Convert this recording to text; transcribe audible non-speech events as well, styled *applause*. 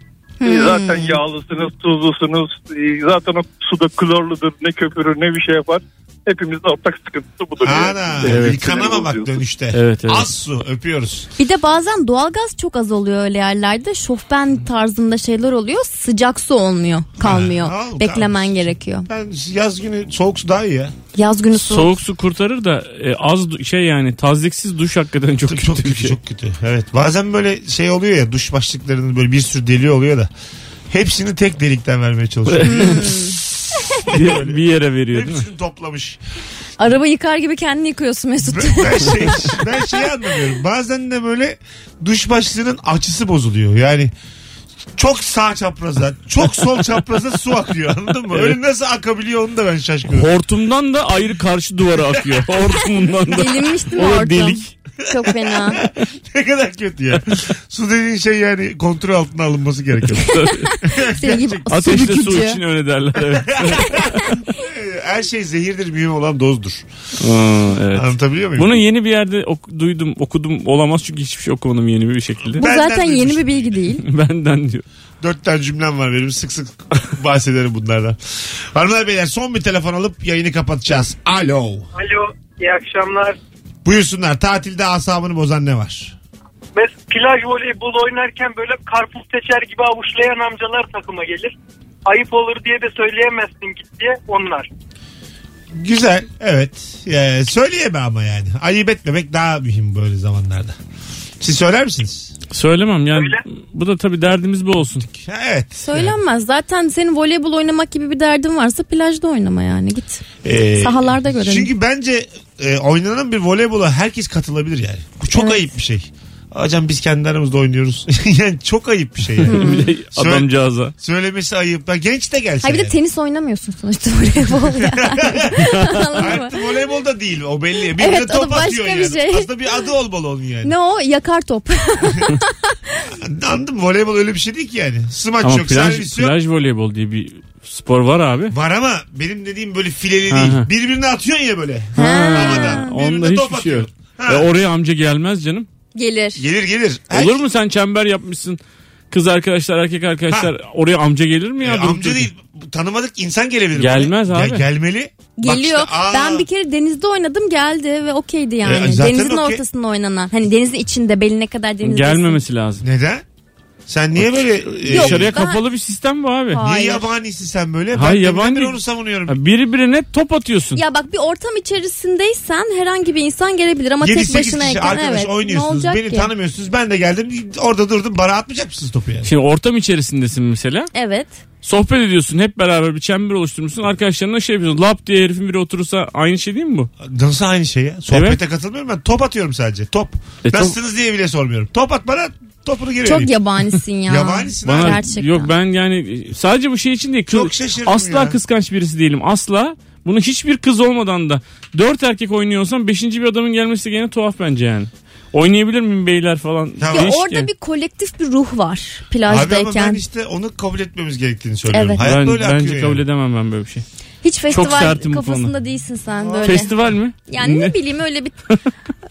Ee, Zaten yağlısınız, tuzlusunuz. Ee, Zaten o suda klorludur. Ne köpürür ne bir şey yapar. Hepimizin ortak sıkıntısı budur. Ana Evet. yıkanama bak dönüşte. Evet, evet. Az su öpüyoruz. Bir de bazen doğalgaz çok az oluyor öyle yerlerde. Şofben tarzında şeyler oluyor. Sıcak su olmuyor. Kalmıyor. Ha, al, Beklemen kalmış. gerekiyor. Ben yaz günü soğuk su daha iyi ya. Yaz günü su. Soğuk su kurtarır da e, az du- şey yani tazliksiz duş hakikaten çok kötü Çok bir kötü, şey. çok kötü. Evet. Bazen böyle şey oluyor ya duş başlıklarının böyle bir sürü deliği oluyor da. Hepsini tek delikten vermeye çalışıyor. bir, bir yere veriyor değil mi? Hepsini toplamış. Araba yıkar gibi kendini *laughs* yıkıyorsun Mesut. Ben, ben şey, ben şeyi anlamıyorum. Bazen de böyle duş başlığının açısı bozuluyor. Yani çok sağ çapraza, çok sol çapraza su akıyor anladın mı? Öyle nasıl akabiliyor onu da ben şaşkınım. Hortumdan da ayrı karşı duvara akıyor. *laughs* Hortumundan da. Delinmiş değil mi O ortam? delik. Çok fena. ne kadar kötü ya. Su dediğin şey yani kontrol altına alınması gerekiyor. Senin gibi su Ateşle su bükücü. için öyle derler. *laughs* Evet. Her şey zehirdir, mühim olan dozdur. Aa, evet. Anlatabiliyor muyum? Bunu yeni bir yerde ok- duydum, okudum. Olamaz çünkü hiçbir şey okumadım yeni *laughs* bir şekilde. Bu Benden zaten yeni duymuştum. bir bilgi değil. Benden diyor. Dört tane cümlem var benim. Sık sık bahsederim bunlardan. Hanımlar beyler son bir telefon alıp yayını kapatacağız. Alo. Alo iyi akşamlar. Buyursunlar. Tatilde asabını bozan ne var? Mes plaj voleybol oynarken böyle karpuz seçer gibi avuçlayan amcalar takıma gelir. Ayıp olur diye de söyleyemezsin git diye onlar. Güzel. Evet. Ee, söyleyeme ama yani. Ayıp etmemek daha mühim böyle zamanlarda. Siz söyler misiniz? Söylemem yani. Öyle. Bu da tabii derdimiz bu olsun. Evet. Söylenmez. Zaten senin voleybol oynamak gibi bir derdin varsa plajda oynama yani git. Ee, Sahalarda görelim. Çünkü bence e, oynanan bir voleybola herkes katılabilir yani. Bu çok ayıp bir şey. Hocam biz kendi aramızda oynuyoruz. *laughs* yani çok ayıp bir şey yani. Bir de *laughs* adamcağıza. Söylemesi ayıp. Ya genç de gelse. Hayır bir de yani. tenis oynamıyorsun sonuçta *laughs* voleybol ya. *laughs* Anladın mı? Artık voleybol da değil o belli. Bir Evet, de o top da başka atıyor bir yani. şey. Aslında bir adı olmalı onun yani. Ne o? Yakar top. Anladın mı? Voleybol öyle bir şey değil ki yani. Smaç Ama yok, plaj, servis yok. plaj voleybol diye bir spor var abi. şey. Var ama benim dediğim böyle fileli Aha. değil. Birbirine atıyorsun ya böyle. Ha, Havada. onda Birbirine top hiçbir şey yok. atıyorsun. Ha. E oraya amca gelmez canım. Gelir. Gelir gelir. Olur mu sen çember yapmışsın? Kız arkadaşlar, erkek arkadaşlar oraya amca gelir mi ya? şey- Ya, Durup E, amca dururken. değil tanımadık insan gelebilir. Gelmez buraya. abi. Gel- gelmeli. Bak Geliyor. işte, aa. ben bir kere denizde oynadım geldi ve okeydi yani. E, zaten denizin okey. ortasında oynanan. Hani denizin içinde beline kadar denizde. Gelmemesi lazım. Neden? Sen niye böyle... e, Yok. Dışarıya Ben- kapalı bir sistem bu abi. Ha. niye Hayır. yabanisin sen böyle? Hayır, ben yabani. yabani- onu savunuyorum. Ha, Birbirine top atıyorsun. Ya bak bir ortam içerisindeysen herhangi bir insan gelebilir ama 7-8 tek başına kişi iken arkadaş evet. Ne oynuyorsunuz. olacak Beni ki? tanımıyorsunuz. Ben de geldim. Orada durdum. Bana atmayacak mısınız topu yani? Şimdi ortam içerisindesin mesela. Evet. Sohbet ediyorsun. Hep beraber bir çember oluşturmuşsun. Arkadaşlarına şey yapıyorsun. Lap diye herifin biri oturursa aynı şey değil mi bu? Nasıl aynı şey ya? Sohbete Evet. katılmıyorum ben. Top atıyorum sadece. Top. E, top- Nasılsınız diye bile sormuyorum. Top at bana topunu geri Çok vereyim. yabanisin ya. Yabanisin Bana Gerçekten. yok ben yani sadece bu şey için değil. Kız- Çok şaşırdım asla ya. kıskanç birisi değilim. Asla. Bunu hiçbir kız olmadan da dört erkek oynuyorsam beşinci bir adamın gelmesi gene tuhaf bence yani. Oynayabilir miyim beyler falan? Tamam. Ya Değişik orada bir kolektif bir ruh var Abi ama ben plajdayken. işte onu kabul etmemiz gerektiğini söylüyorum. Evet. Hayat ben, böyle akıyor. *laughs* bence kabul yani. edemem ben böyle bir şey. Hiç festival sertim bu kafasında konuda. değilsin sen böyle. Festival mi? Yani ne? Ne? bileyim öyle bir...